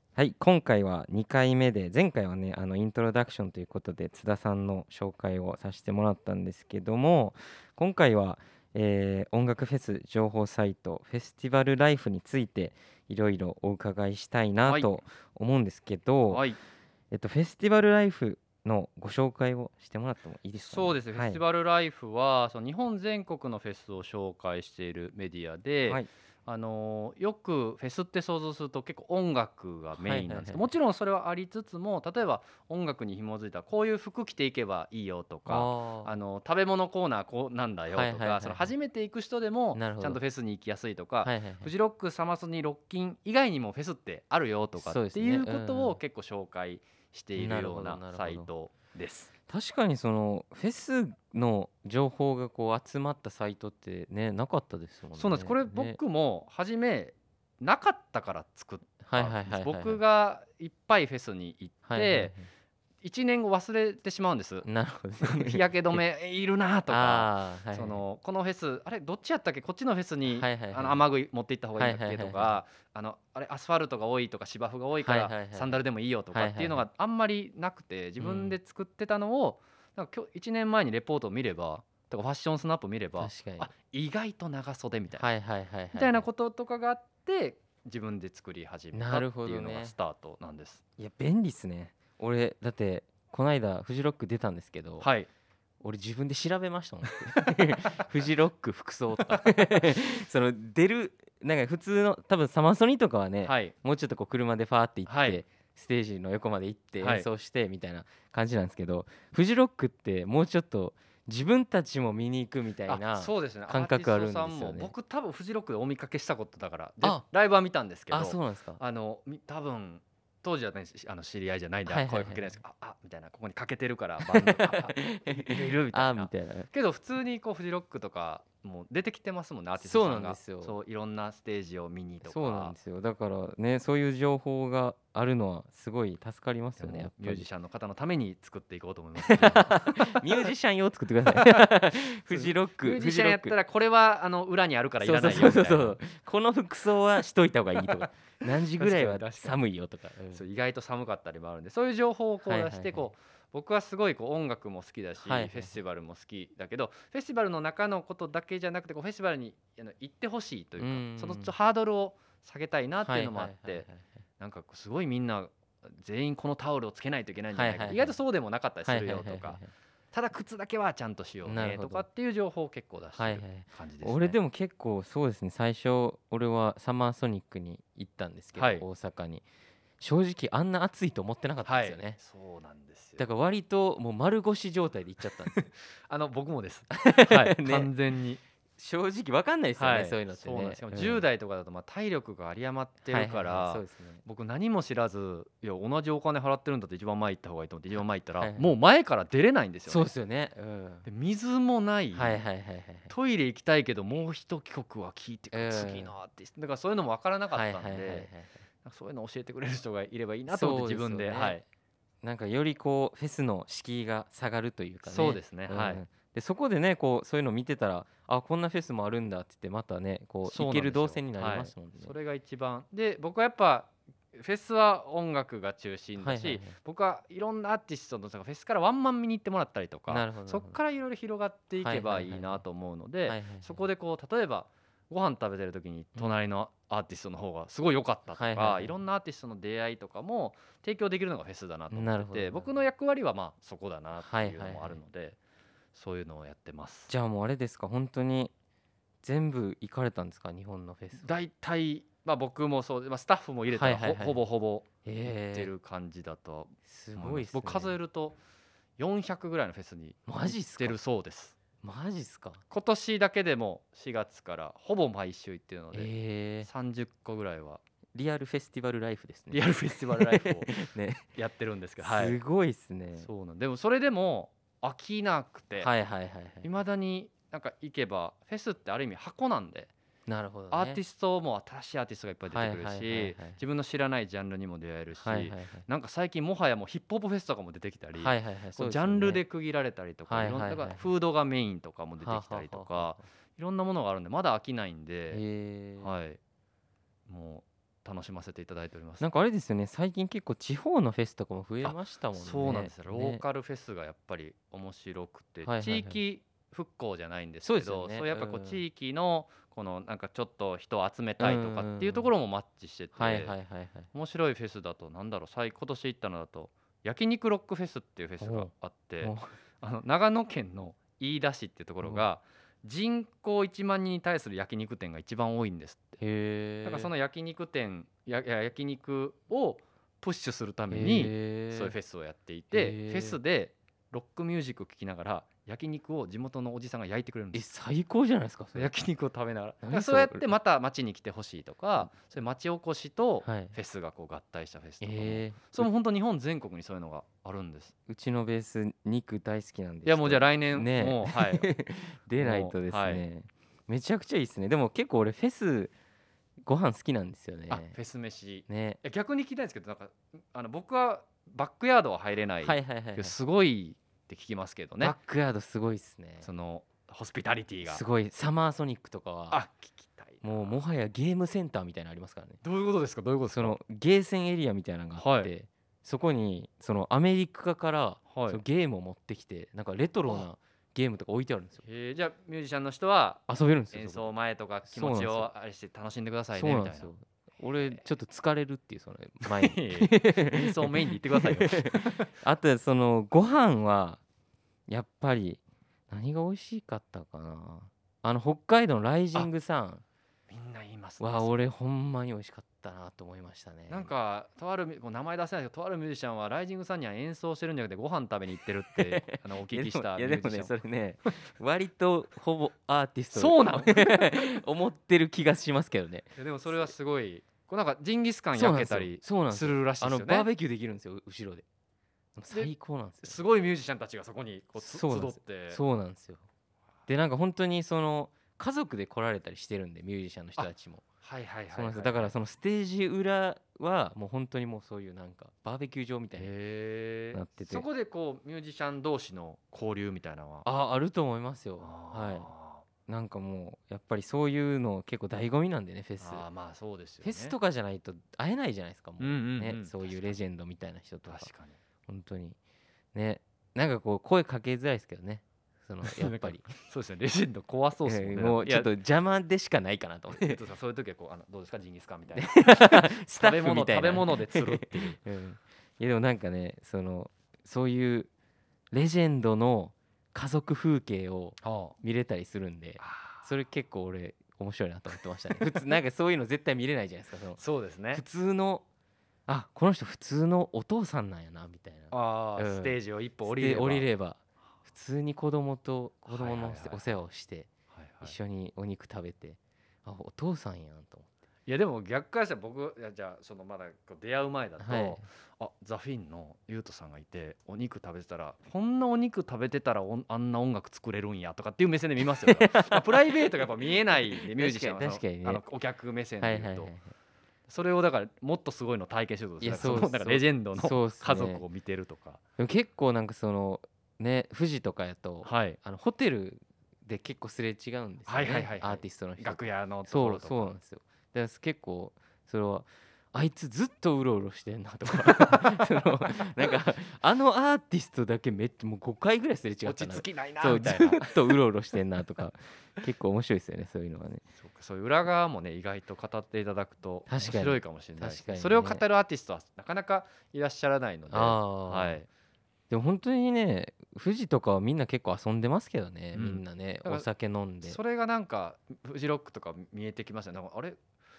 はい今回は2回目で前回はねあのイントロダクションということで津田さんの紹介をさせてもらったんですけども今回は、えー音楽フェス情報サイトフェスティバルライフについていろいろお伺いしたいなはいと思うんですけど、はいえっと、フェスティバルライフのご紹介をしてもらってもいいですかね、そうですね、フェスティバルライフはその日本全国のフェスを紹介しているメディアで、はいあのーよくフェスって想像すると結構音楽がメインなんではいはいすけど、はいもちろんそれはありつつも例えば音楽に紐づいたこういう服着ていけばいいよとかああの食べ物コーナーこうなんだよとか、はいはいはいはいその初めて行く人でもちなるほどゃんとフェスに行きやすいとはか、いはいはいフジロックサマソニーロッキン以外にもフェスってあるよとかそうでっすてねいうこうんとうんを結構紹介していなるるよほうどななるほどサイトです。確かにそのフェスの情報がこう集まったサイトってねなかったですもんねそうなんですこれね僕も初めなかったから作っはいたはいはいんはでいす僕がいっぱいフェスに行っはいはいはいて1年後忘れてしまうんです。なるほど 日焼け止めえいるなとか あーはいはいそのこのフェスあれどっちやったっけこっちのフェスにはいはいはいあの雨具い持って行った方がいいんだっはけいはいとはいかあのあれアスファルトが多いとか芝生が多いかはいはいらはいサンダルでもいいよとかっていうのはいがあんまりなくて自分で作ってたのをなんか今日1年前にレポートを見ればとかファッションスナップを見れば確かにあ意外と長袖みたいなはいはいはいはいみたいなこととかがあって自分で作り始めたなってるほどねいうのがスタートなんです。いや便利っすね俺だってこの間フジロック出たんですけど、はい、俺自分で調べましたもん フジロック服装と かその出るなんか普通の多分サマソニとかはね、はい、もうちょっとこう車でファーって行って、はいステージの横まで行ってはい演奏してみたいな感じなんですけど、フジロックってもうちょっと自分たちも見に行くみたいなあそうですね感覚あるんですよねアーティストさんも僕多分フジロックでお見かけしたことだからであライブは見たんですけどあそうなんですかあのみ多分当時は、ね、しあの知り合いじゃないんで、はいはいはい声かけないですけどああみたいなここに欠けてるからバンドあ あいるいるみたあいみなたいなけど普通にこうフジロックとかも出てきてますもんねアーティストそうさなんんでがすよそういろんなステージを見にとかそうなんですよだからねそういう情報があるのはすごい助かりますよねでやもっミぱュージりシャンの方のために作っていこうと思いますけ どミュージシャン用作ってくだ さいフジロックミュージシャンやったフらこれはあの裏にあるからいジロらックないよそうみそたいうそなうそうこの服装はしといた方がいいとか何時ぐらいは確かに確かに寒いよとか、うんそう意外と寒かったりもあるんでそういう情報をこうはいはい出はいしてこう僕はすごいこう音楽も好きだし、はいはいフェスティバルも好きだけどフェスティバルの中のことだけじゃなくてこうフェスティバルにあの行ってほしいというかうんうんうんそのちょっとハードルを下げたいなっていうのもあって、はいはいはいはいなんかこうすごいみんな全員このタオルをつけないといけないんじゃないはか、いはいはい意外とそうでもなかったりすはいるよとか、ただ靴だけはちゃんとしようなるねほどとかっていう情報を結構出してはいはいはいはいるはい感じですね。俺でも結構そうですね最初俺はサマーソニックに行ったんですけど、はい大阪に正直あんな暑いと思ってなかったんはですいよね、そうなんですよだから割ともう丸腰状態で行っちゃったんですよあの僕もです、は いね完全に 正直わかんないですよね、そういうのってそうなんねですよ、うん10代とかだとまあ体力が有り余ってはいるはいから、はいそうですね僕何も知らずいや同じお金払ってるんだって一番前行った方がいいと思って一番前行ったら、はいはいもう前から出れないんですよ、ね、そうですよね、うんで水もない、はいはいはいはいはいトイレ行きたいけどもう一曲は聞いてくうん次のアーティストだからそういうのも分からなかはいったはいんはで、いはいなんかそういうの教えてくれる人がいればいいなと思って自分でそうですよねはいなんかよりこうフェスの敷居が下がるというかねそうですね、うんはい、でそこでねこうそういうの見てたらあこんなフェスもあるんだって言ってまたねこうそうな行けんですよる動線になりますもんね、それが一番で僕はやっぱフェスは音楽が中心はだいし、はいはい僕はいろんなアーティストのそのフェスからワンマン見に行ってもらったりとなかるほどなるそほどこからいろいろ広がっていけはばいはいはいいはいいなと思うのはいではいはいそこでこう例えばご飯食べてる時に隣のアーティストの方がすごい良かったとはいはいはかいいろんなアーティストの出会いとかも提供できるのがフェスだなとな思るっほどてなるてほど僕の役割はまあそこだなっていうはいのはいもはいあるのでそういうのをやってます。じゃあもうあれですか本当に全部行かれたんですか日本のフェスは大体まあ僕もそうで、まあ、スタッフも入れたらはいはいほはいほぼほぼ行えってえる感じだとはす思ごいっますすね僕数えると400ぐらいのフェスにマジっ行すっかてるそうですマジっすか今年だけでも4月からほぼ毎週行ってるので、ええ30個ぐらいはリアルフェスティバルライフですねリアルフェスティバルライフを ねやってるんですけど、はすい、ごいっすねそうなんでもそれでも飽きなくて、はいはいはいはい未だになんか行けばフェスってある意味箱なんでなるほど、ね、アーティスストも新しいアーティストがいっぱい出てくはいはいはいるしはい自分の知らないジャンルにも出会えるし、はいはいなんか最近もはやもうヒップホップフェスとかも出てきたり、はいはいはいはいこそううジすよャねンルで区切られたりとか,、はいいはいはいろんなフードがメインとかも出てきたりとはははかはいろんなものがあるんでまだ飽きないんで、へーはい、もう楽しませていただいております。なんかあれですよね最近結構地方のフェスとかも増えましたもんねそうなんですよ、ローねカルフェスがやっぱり面白くて、はいはいはい地域復興じゃないんですそうけですよどねそうやっぱこうんう地域のこのなんかちょっと人を集めたいとかっていうところもマッチしてて、はいはいはいはい面白いフェスだとなんだろう最今年行ったのだと焼肉ロックフェスっていうフェスがあっておうあの長野県の飯田市っていうところが人口1万人に対する焼肉店が一番多いんですってへえだからその焼肉店やや焼肉をプッシュするためにそういうフェェスをやっていへてーフェスでロックミュージック聴きながら焼肉を地元のおじさんが焼いてくれるんえです最高じゃないですかそれ焼肉を食べながらだ何からそそうれやってまた町に来てほしいとかそういう町おこしとフはいェスがこう合体したフェスとかもえーそれも本当日本全国にそういうのがあるんですうちのベース肉大好きなんですいやもうじゃあ来年ねえもう はい出ないとですね、もうはめちゃくちゃいいですねでも結構俺フェスご飯好きなんですよねあフェス飯いねや逆に聞きたいんですけどなんかあの僕はバックヤードは入れなはいいはいはい、はいけどすごいって聞きますけどねバックヤードすごいですねそのホスピタリティがすごいサマーソニックとかはあ聞きたいなもうもはやゲームセンターみたいなのありますからねどういうことですかどういうことですそかのゲーセンエリアみたいなのがあって、そこにそのアメリカから、はいそのゲームを持ってきてなんかレトロなゲームとか置いてあるんですよえーじゃあミュージシャンの人は遊べるんですよ演そこ奏前とか気そうなん持ですちよをあれして楽しんでくださいそうねなみんたでいすなよ俺ちょっと疲れるっていうその前に演奏メインで言ってください よ あとそのご飯はやっぱり何が美味しかったかなあの北海道のライジングさんみんな言いますねは俺ほんまに美味しかったなと思いましたねなんかとあるみこう名前出せないけどとあるミュージシャンはライジングさんには演奏してるんじゃなくてご飯食べに行ってるって あのお聞きしたいミュやでージもシねャそンれね割とほぼアーティストそうなの 思ってる気がしますけどねいやでもそれはすごいこうなんかジンギスカン焼けたりそうなんですすよるらしいあでのすよバーねベキューできるんですよ後ろで最高なんですよすごいミュージシャンたちがそこにこうつ集そうなんでっすてそうなんですよでなんか本当にその家族で来られたりしてるんでミュージシャンの人たちもはいはいはいはいそうなんですよだからそのステージ裏はもう本当にもうそういうなんかバーベキュー場みたいなへーなっててそこでこうミュージシャン同士の交流みたいなのはああると思いますよあはーいなんかもうやっぱりそういうの結構醍醐味なんでねフェスあーまあそうですよフねェスとかじゃないと会えないじゃないですかもうんうんううんねそういうレジェンドみたいな人とか確かに本当にねなんかこう声かけづらいですけどねそ のやっぱりそうですねレジェンド怖そうですもんえねーもういちょやっと邪魔でしかないかなと思っ えってとさそういう時はこうあのどうですかジンギスカンみたいなスタ食べッフ物みたいな食べ物で釣るって いううんいやでもなんかねそのそういうレジェンドの家族風景をあ見れたりするんであそれ結構俺面白いなと思って ましたね普通なんかそういうの絶対見れないじゃないですかそのそうですね普通のあこの人普通のお父さんなんやなみたいなああ、うんステージを一歩降降りれば降りれば普通に子供と子供はいはいのはいはいお世話をしてはいはい一緒にお肉食べてあお父さんやんと思いやでも逆からしたら僕いやじゃあそのまだこう出会う前だと、ってはいあザフィンのユウトさんがいてお肉食べてたらこんなお肉食べてたらおんあんな音楽作れるんやとかっていう目線で見ます よ、ね、プライベートがやっぱ見えないんでミュージシャンはその確かにねあのお客目線はでい言はういと、はいそれをだからもっとすごいの体験しようとするいやそうのなんかレジェンドのそうっすね家族を見てるとか、でも結構なんかそのね富士とかやとはい、あのホテルで結構すれ違うんですよね、はいはいはいはいアーティストの人と楽屋のとこそろうとかそうなんですよだから結構それはあいつずっとうろうろしてんなと かそのなんかあのアーティストだけめっちゃもう5回ぐらいすれ違ったな落ち着きないなそうみずたっいなとうろうろしてんなと か結構面白いですよねそういうのはねそうかそういう裏側もね意外と語っていただくと面確かに白いかもしれないですね確かにねそれを語るアーティストはなかなかいらっしゃらないので、ああ、はい、でも本当にね富士とかはみんな結構遊んでますけどね、うんみんなねだからお酒飲んでそれがなんかフジロックとか見えてきましたねなんかあれ